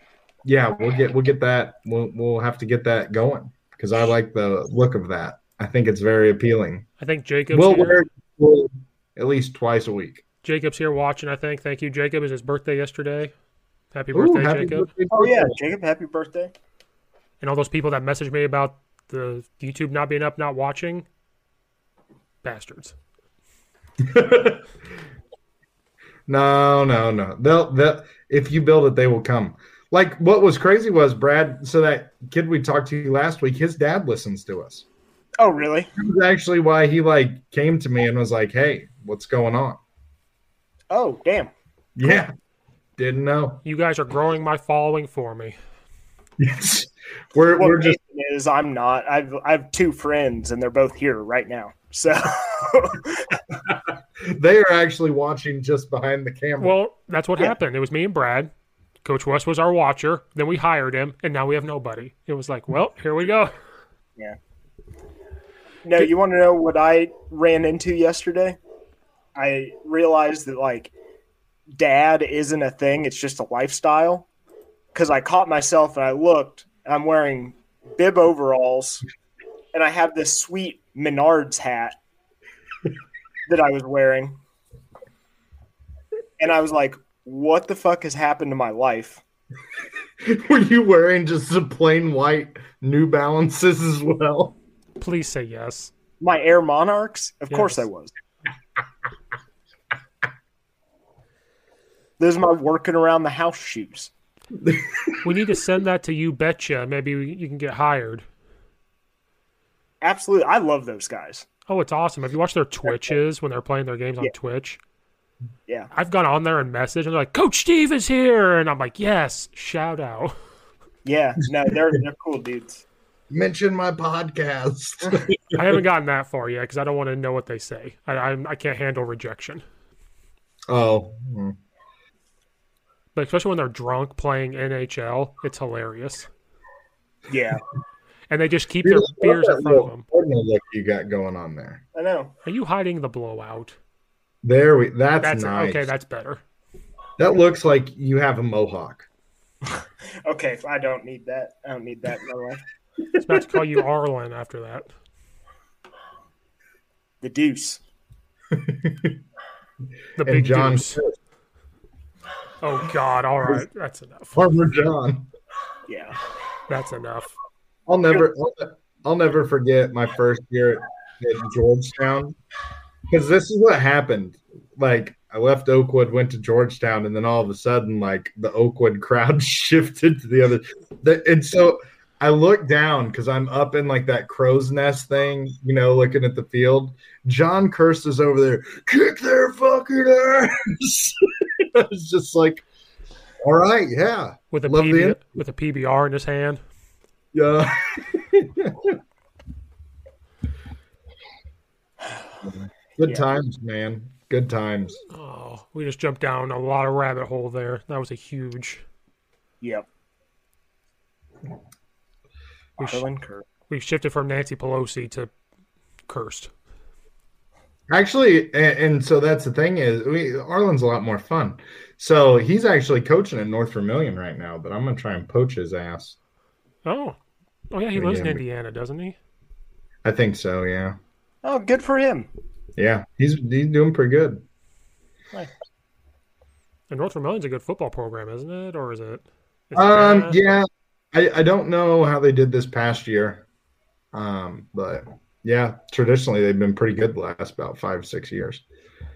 yeah, we'll get we'll get that we'll we'll have to get that going because I like the look of that. I think it's very appealing. I think Jacob's we'll here. wear it for at least twice a week. Jacob's here watching. I think. Thank you, Jacob. Is his birthday yesterday? Happy Ooh, birthday, happy Jacob! birthday, Oh yeah, Jacob, happy birthday. And all those people that messaged me about the YouTube not being up, not watching, bastards. No, Oh, no, no. They'll they'll if you build it, they will come. Like what was crazy was Brad. So that kid we talked to last week, his dad listens to us. Oh really? That was actually why he like came to me and was like, "Hey, what's going on?" Oh damn. Yeah, didn't know. You guys are growing my following for me. We're What we're just Nathan is I'm Uh, not. I've I've two friends and they're both here right now. So they are actually watching just behind the camera. Well, that's what happened. It was me and Brad. Coach West was our watcher. Then we hired him, and now we have nobody. It was like, well, here we go. yeah. No, you want to know what I ran into yesterday? I realized that like dad isn't a thing, it's just a lifestyle. Cuz I caught myself and I looked, and I'm wearing bib overalls and I have this sweet Menards hat that I was wearing. And I was like, what the fuck has happened to my life? Were you wearing just the plain white New Balances as well? Please say yes. My Air Monarchs? Of course I was. Those are my working around the house shoes. We need to send that to you, betcha. Maybe you can get hired. Absolutely. I love those guys. Oh, it's awesome. Have you watched their Twitches when they're playing their games on Yeah. Twitch? Yeah. I've gone on there and messaged, and they're like, Coach Steve is here. And I'm like, yes, shout out. Yeah. No, they're they're cool dudes. Mention my podcast. I haven't gotten that far yet because I don't want to know what they say. I, I, I can't handle rejection. oh, But especially when they're drunk playing NHL, it's hilarious. Yeah. And they just keep their beers in front of them. Look, you got going on there. I know. Are you hiding the blowout? There we. That's, That's nice. okay. That's better. that looks like you have a mohawk. Okay, I don't need that. I don't need that in my life. It's about to call you Arlen after that. The deuce. The and big John, deuce. Oh God! All right, that's enough. Farmer John. Yeah. That's enough. I'll never, I'll, I'll never forget my first year at, at Georgetown because this is what happened. Like I left Oakwood, went to Georgetown, and then all of a sudden, like the Oakwood crowd shifted to the other. The, and so I look down because I'm up in like that crow's nest thing, you know, looking at the field. John Kirst is over there, kick their fucking ass. I was just like, all right, yeah, With a Love the PB, energy. with a PBR in his hand. yeah. Good times, man. Good times. Oh, we just jumped down a lot of rabbit hole there. That was a huge. Yep. We, sh- Harlan Kirk. we shifted from Nancy Pelosi to cursed. Actually, and, and so that's the thing is, we, Arlen's a lot more fun. So he's actually coaching at North Vermillion right now, but I'm gonna try and poach his ass. Oh, oh yeah, he lives in Yeah. Indiana, doesn't he? I think so. Yeah, Oh, good for him. yeah. He's he's doing pretty good. And North Vermillion's a good football program, isn't it? Or is it? is it Um, bad? yeah. I I don't know how they did this past year, um, but yeah, traditionally they've been pretty good the last about five six years.